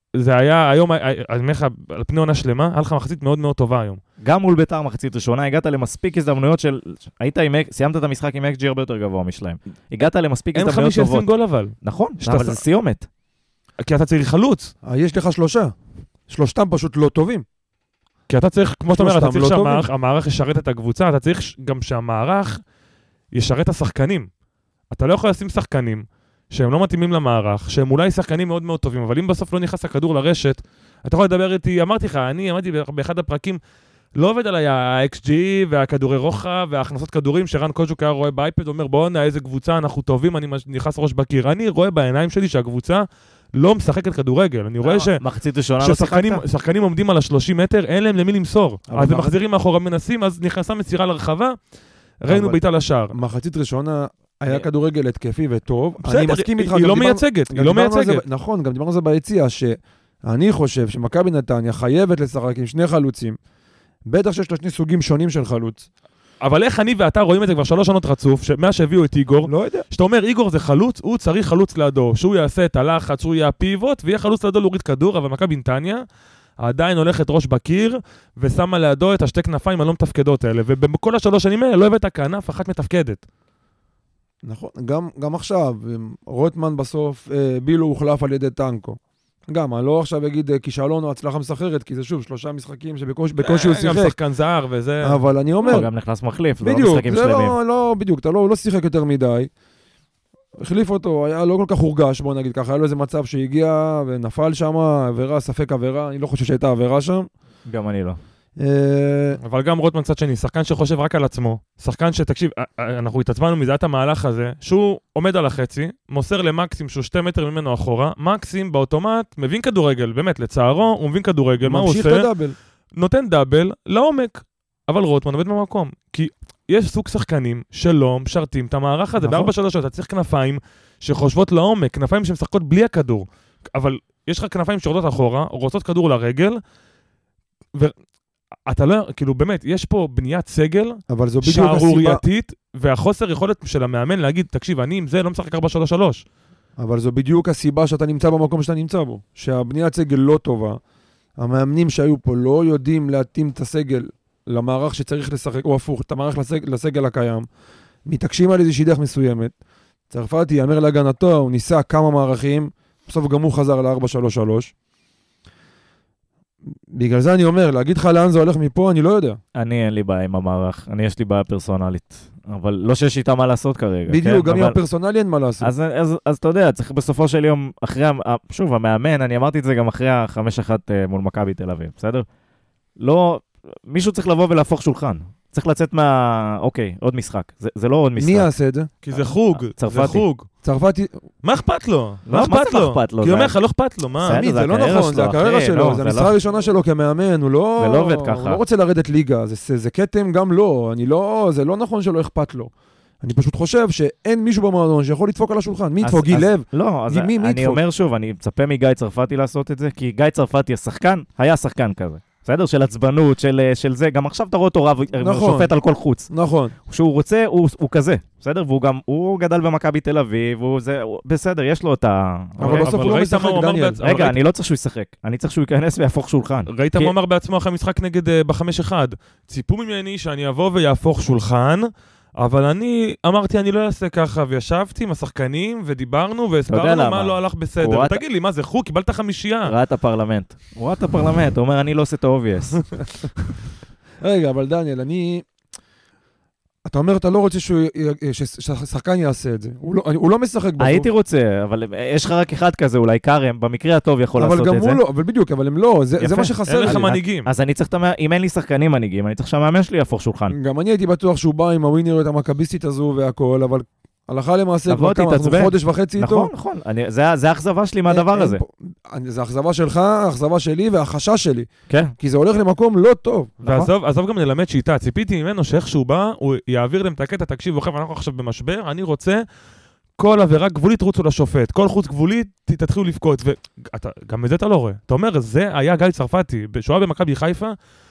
זה היה היום, אה, אה, אני אומר לך, על פני עונה שלמה, היה לך מחצית מאוד מאוד טובה היום. גם מול ביתר מחצית ראשונה, הגעת למספיק הזדמנויות של... היית עם... סיימת את המשחק עם אקג'י הרבה יותר גבוה משלהם. הגעת למספיק אין לך הזדמנויות מי טובות. שישים גול אבל, נכון, שאתה אבל ש- זה סיומת. כי אתה צריך חלוץ. אה, יש לך שלושה. שלושתם פשוט לא טובים. כי אתה צריך, כמו שאתה אומר, שלושתם אתה צריך לא שהמערך המערך ישרת את הקבוצה, אתה צריך ש- גם שהמערך ישרת את השחקנים. אתה לא יכול לשים שחקנים שהם לא מתאימים למערך, שהם אולי שחקנים מאוד מאוד טובים, אבל אם בסוף לא נכנס הכדור לרשת, אתה יכול לדבר איתי, אמרתי לך, אני עמדתי באח- באחד הפרקים, לא עובד עליי ה-XG והכדורי רוחב וההכנסות כדורים שרן קוז'וק היה רואה באייפד, אומר בואנה איזה קבוצה, אנחנו טובים, אני מש- נכנס ראש בקיר. אני רואה בעיניים שלי שהקבוצה לא משחקת כדורגל, אני רואה ש... מחצית ראשונה לא שיחקת? ששחקנים שחקנים עומדים על ה-30 מטר, אין להם למי למסור. אבל אז הם מה- מחזירים מאחורה, מנסים, אז נכנסה מסירה לרחבה, ראינו אבל- בעיטה לשער. מחצית ראשונה היה אני- כדורגל התקפי וטוב. אני בסדר, מסכים היא- איתך. היא גם לא דיברנו- מייצגת, גם אה. היא לא דיברנו על זה מייצגת. ב- נכון, גם דיברנו על זה ביציע, שאני חושב שמכבי נתניה חייבת לשחק עם שני חלוצים. בטח שיש לה שני סוגים שונים של חלוץ. אבל איך אני ואתה רואים את זה כבר שלוש שנות רצוף, שמאז שהביאו את איגור, לא יודע. שאתה אומר, איגור זה חלוץ, הוא צריך חלוץ לידו, שהוא יעשה את הלחץ, שהוא יהיה הפיבוט, ויהיה חלוץ לידו להוריד כדור, אבל מכבי נתניה עדיין הולכת ראש בקיר, ושמה לידו את השתי כנפיים הלא מתפקדות האלה, ובכל השלוש שנים האלה לא הבאת כענף אחת מתפקדת. נכון, גם, גם עכשיו, אמ, רוטמן בסוף, אה, בילו הוחלף על ידי טנקו. גם, אני לא עכשיו אגיד אה, כישלון או הצלחה מסחררת, כי זה שוב שלושה משחקים שבקושי בקושי אה, הוא אה, גם שיחק. שחקן זר וזה... אבל אני אומר, הוא אה, לא, גם נכנס מחליף, זה לא בדיוק, משחקים זה שלמים. לא, לא, בדיוק, אתה לא, הוא לא שיחק יותר מדי. החליף אותו, היה לא כל כך הורגש, בוא נגיד ככה, היה לו איזה מצב שהגיע ונפל שם, עבירה, ספק עבירה, אני לא חושב שהייתה עבירה שם. גם אני לא. אה, אבל גם רוטמן צד שני, שחקן שחושב רק על עצמו, שחקן שתקשיב, א- א- אנחנו התעצבנו מזה, היה את המהלך הזה, שהוא עומד על החצי, מוסר למקסים שהוא שתי מטר ממנו אחורה, מקסים באוטומט מבין כדורגל, באמת, לצערו, הוא מבין כדורגל, מה הוא ממשיך עושה? את הדאבל. נותן דאבל לעומק, אבל רוטמן עובד במקום. כי יש סוג שחקנים שלא משרתים את המערך הזה. נכון. בארבע שלוש אתה צריך כנפיים שחושבות לעומק, כנפיים שמשחקות בלי הכדור. אבל יש לך כנפיים שיורדות אחורה, רוצות כדור לרגל, ואתה לא, כאילו באמת, יש פה בניית סגל אבל זו בדיוק הסיבה, שערורייתית, והחוסר יכולת של המאמן להגיד, תקשיב, אני עם זה לא משחק 4-3-3. אבל זו בדיוק הסיבה שאתה נמצא במקום שאתה נמצא בו. שהבניית סגל לא טובה, המאמנים שהיו פה לא יודעים להתאים את הסגל למערך שצריך לשחק, או הפוך, את המערך לסג, לסגל הקיים, מתעקשים על איזושהי דרך מסוימת. צרפתי, יאמר להגנתו, הוא ניסה כמה מערכים, בסוף גם הוא חזר ל-4-3-3. בגלל זה אני אומר, להגיד לך לאן זה הולך מפה, אני לא יודע. אני, אין לי בעיה עם המערך, אני, יש לי בעיה פרסונלית. אבל לא שיש איתה מה לעשות כרגע. בדיוק, כן? גם עם אבל- הפרסונלי אין מה לעשות. אז, אז, אז אתה יודע, צריך בסופו של יום, אחרי, המ- ה- שוב, המאמן, אני אמרתי את זה גם אחרי ה-5-1 אה, מול מכבי תל אביב, בסדר? לא, מישהו צריך לבוא ולהפוך שולחן. צריך לצאת מה... אוקיי, עוד משחק. זה, זה לא עוד משחק. מי יעשה את זה? כי זה חוג, זה אה, צרפתי. חוג. צרפתי, מה אכפת לו? לא, מה מה אכפת זה לו? מה אכפת לו? כי הוא אומר זה- לך, לא אכפת לו, מה? בסדר, עמית, זה זה לא הקריירה נכון, זה שלו, הקריירה אחי, שלו, לא, זה זה המשרה לא- הראשונה שלו כמאמן, הוא לא... זה לא עובד הוא ככה. לא רוצה לרדת ליגה, זה- זה זה כתם גם לו, אני לא... זה לא נכון שלא אכפת לו. אני פשוט חושב שאין מישהו במועדון שיכול לדפוק על השולחן. מי אז- ידפוק? גיל אז- לב? לא, אז מי- מי- מי אני ידפוק? אומר שוב, אני מצפה מגיא צרפתי לעשות את זה, כי גיא צרפתי השחקן, היה שחקן כזה. בסדר? של עצבנות, של, אה, של זה. גם עכשיו אתה רואה אותו רב, נכון. נכון. שופט על כל חוץ. נכון. כשהוא רוצה, הוא, הוא כזה, בסדר? והוא גם, הוא גדל במכבי תל אביב, הוא זה, הוא, בסדר, יש לו את ה... אוקיי? אבל בסוף הוא לא ראית משחק, מה הוא אמר דניאל. בעצ- אבל רגע, ראית- אני לא צריך שהוא ישחק, אני צריך שהוא ייכנס ויהפוך שולחן. ראית כי- מה הוא אמר בעצמו אחרי המשחק נגד אה, בחמש אחד. ציפו ממני שאני אבוא ויהפוך שולחן, אבל אני אמרתי אני לא אעשה ככה, וישבתי עם השחקנים ודיברנו אתה יודע והסברנו מה למה. לא הלך בסדר. הוא- ותגיד לי, מה זה חוג? קיבלת חמישייה. ראה את הפרלמנט. הוא ראה את הפרלמנט, הוא אומר, אני לא עושה את האובייס. רגע, אבל דניאל, אני... אתה אומר, אתה לא רוצה שהוא י- ש- ששחקן יעשה את זה. הוא לא- אני- הוא לא משחק בסוף. הייתי רוצה, אבל אה, יש לך רק אחד כזה, אולי כרם, במקרה הטוב יכול לעשות את אבל זה. גם הוא לא, אבל בדיוק, אבל הם לא, זה זה יפה. מה שחסר אין לך לי. מנהיגים. אז אני צריך, את המא- אם אין לי שחקנים מנהיגים, אני צריך שהמאמן שלי יהפוך שולחן. גם אני הייתי בטוח שהוא בא עם הווינריות המכביסטית הזו והכל, אבל הלכה למעשה, כבר תבוא, כמה, אנחנו תתעצבן. חודש וחצי איתו. נכון, נכון, אני- זה ה- זה האכזבה שלי אין- מהדבר אין הזה. פה- אני- זה אכזבה שלך, אכזבה שלי והחשש שלי, כן. כי זה הולך למקום לא טוב. נכון. ועזוב עזוב גם ללמד שיטה, ציפיתי ממנו שאיך שהוא בא, הוא יעביר להם את הקטע, תקשיבו חבר'ה, אנחנו עכשיו במשבר, אני רוצה כל עבירה גבולית רוצו לשופט, כל חוץ גבולית ת- תתחילו לבכות, וגם את זה אתה לא רואה. אתה אומר, זה היה גיא צרפתי, כשהוא היה במכבי חיפה,